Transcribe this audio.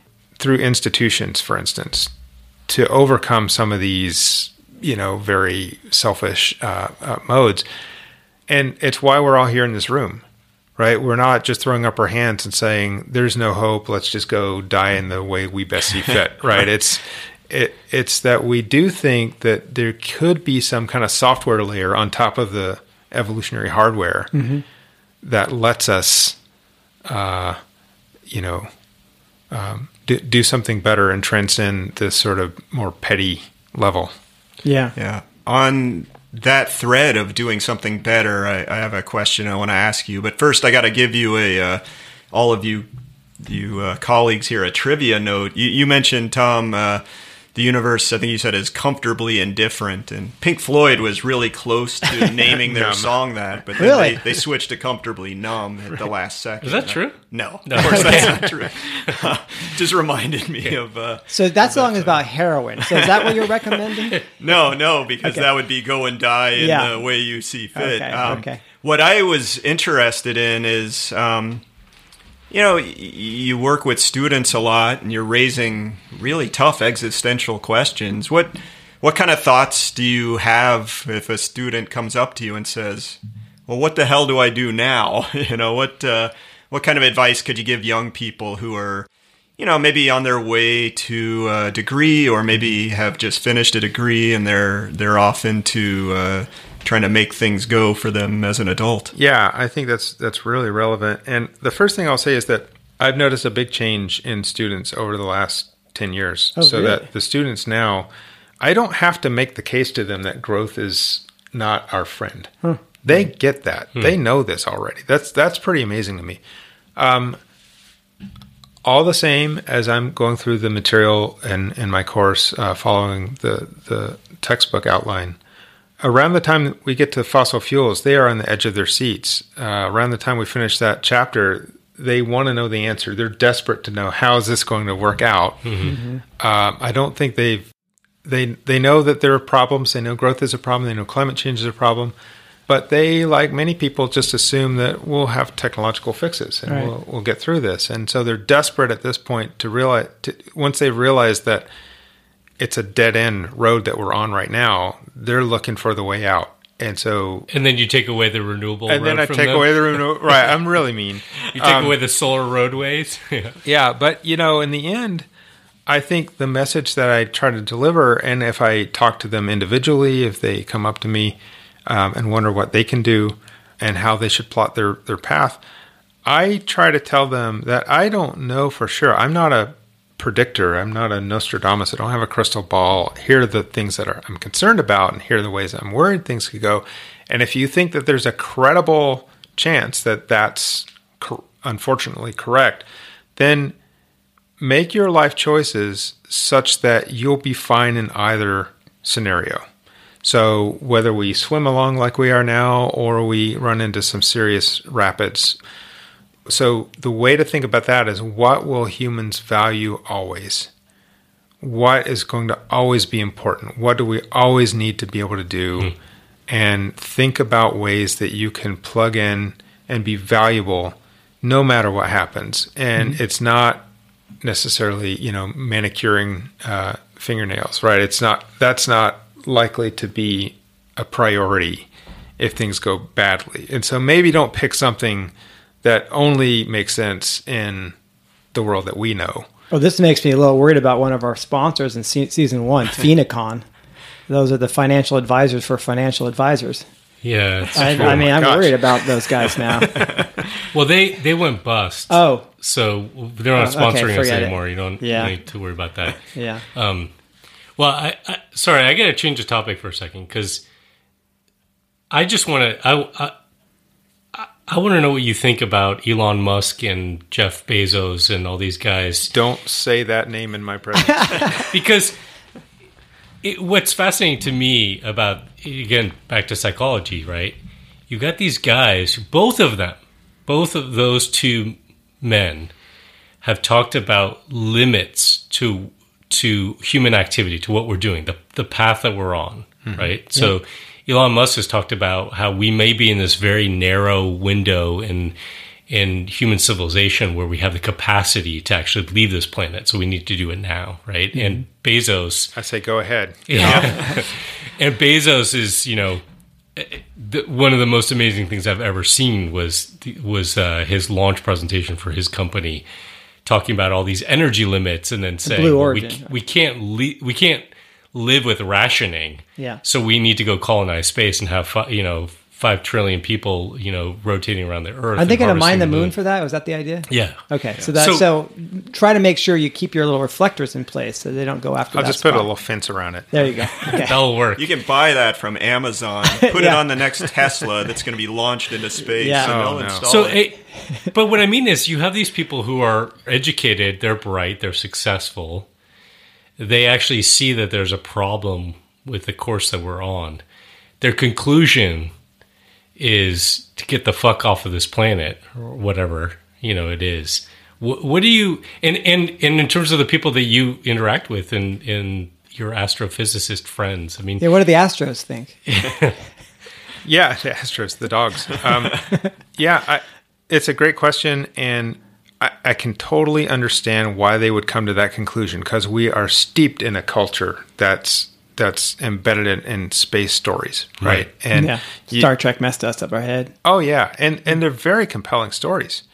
through institutions, for instance, to overcome some of these, you know, very selfish uh, uh, modes. And it's why we're all here in this room, right? We're not just throwing up our hands and saying, "There's no hope. Let's just go die in the way we best see fit." right? It's it, it's that we do think that there could be some kind of software layer on top of the evolutionary hardware that lets us, uh, you know, um, do, do something better and transcend this sort of more petty level. Yeah. Yeah. On that thread of doing something better, I, I have a question I want to ask you. But first, I got to give you a, uh, all of you, you uh, colleagues here, a trivia note. You, you mentioned Tom. Uh, the universe, I think you said, is comfortably indifferent, and Pink Floyd was really close to naming their song that, but then Really? they, they switched to comfortably numb at the last second. Is that true? No, No. of course that's not true. Just reminded me of uh, So that song is about heroin. So is that what you're recommending? no, no, because Okay. that would be go and die in Yeah. the way you see fit. Okay, Um, okay. What I was interested in is, um, you know, you work with students a lot, and you're raising really tough existential questions. What what kind of thoughts do you have if a student comes up to you and says, "Well, what the hell do I do now?" you know, what uh, what kind of advice could you give young people who are you know, maybe on their way to a degree, or maybe have just finished a degree and they're they're off into uh, trying to make things go for them as an adult. Yeah, I think that's that's really relevant. And the first thing I'll say is that I've noticed a big change in students over the last 10 years. Oh, so really? that the students now I don't have to make the case to them that growth is not our friend. They get that. They know this already. That's that's pretty amazing to me. Um, all the same as I'm going through the material in, in my course, uh, following the, the textbook outline, around the time we get to fossil fuels, they are on the edge of their seats. Uh, around the time we finish that chapter, they want to know the answer. They're desperate to know how is this going to work out. Um, I don't think they've they they know that there are problems. They know growth is a problem. They know climate change is a problem. But they, like many people, just assume that we'll have technological fixes and Right. we'll, we'll get through this. And so they're desperate at this point to realize, to, once they realize that it's a dead end road that we're on right now, they're looking for the way out. And so, And then you take away the renewable and then I take them. away the renew- right. I'm really mean. You take Um, away the solar roadways. yeah. Yeah, but you know, in the end, I think the message that I try to deliver, and if I talk to them individually, if they come up to me um, and wonder what they can do and how they should plot their their path, I try to tell them that I don't know for sure. I'm not a predictor. I'm not a Nostradamus. I don't have a crystal ball. Here are the things that are, I'm concerned about, and here are the ways I'm worried things could go. And if you think that there's a credible chance that that's unfortunately correct, then make your life choices such that you'll be fine in either scenario. So whether we swim along like we are now or we run into some serious rapids. So the way to think about that is what will humans value always? What is going to always be important? What do we always need to be able to do? And think about ways that you can plug in and be valuable no matter what happens. And it's not necessarily you know manicuring uh, fingernails right it's not that's not likely to be a priority if things go badly and so maybe don't pick something that only makes sense in the world that we know Well, this makes me a little worried about one of our sponsors in se- season one, Phenicon. Those are the financial advisors for financial advisors. Yeah. I, true. I mean, I'm gosh. worried about those guys now. well, they they went bust. Oh, So they're not Oh, okay, sponsoring us forget it. anymore. You don't Yeah. need to worry about that. yeah. Um, well, I, I sorry, I got to change the topic for a second because I just want to. I I, I want to know what you think about Elon Musk and Jeff Bezos and all these guys don't say that name in my presence because it, what's fascinating to me about again back to psychology, right? You got these guys, both of them, both of those two men have talked about limits to to human activity, to what we're doing, the the path that we're on, mm-hmm. right? So Elon Musk has talked about how we may be in this very narrow window in in human civilization where we have the capacity to actually leave this planet. So we need to do it now, right? And Bezos i say go ahead yeah. and Bezos is, you know, the, one of the most amazing things I've ever seen was was uh, his launch presentation for his company, talking about all these energy limits, and then saying Blue well, we, we can't le- we can't live with rationing. Yeah. So we need to go colonize space and have you know five trillion people you know rotating around the Earth. Are they and going to mine harvesting the moon for that? Was that the idea? Yeah. Okay, so that So- so, try to make sure you keep your little reflectors in place so they don't go after. i'll that just put a little fence around it There you go. Okay. That'll work. You can buy that from Amazon, put it on the next Tesla that's going to be launched into space, Yeah. and Oh, they'll no. install So, it. it, but what I mean is, you have these people who are educated, they're bright, they're successful. They actually see that there's a problem with the course that we're on. Their conclusion is to get the fuck off of this planet or whatever you know it is. What, what do you and, and and in terms of the people that you interact with and in your astrophysicist friends? I mean, Yeah, what do the Astros think? Yeah, the Astros, the dogs. Um, yeah, I, it's a great question, and I, I can totally understand why they would come to that conclusion because we are steeped in a culture that's that's embedded in, in space stories, right? Right. And yeah, you- Star Trek messed us up our head. oh yeah, and and they're very compelling stories.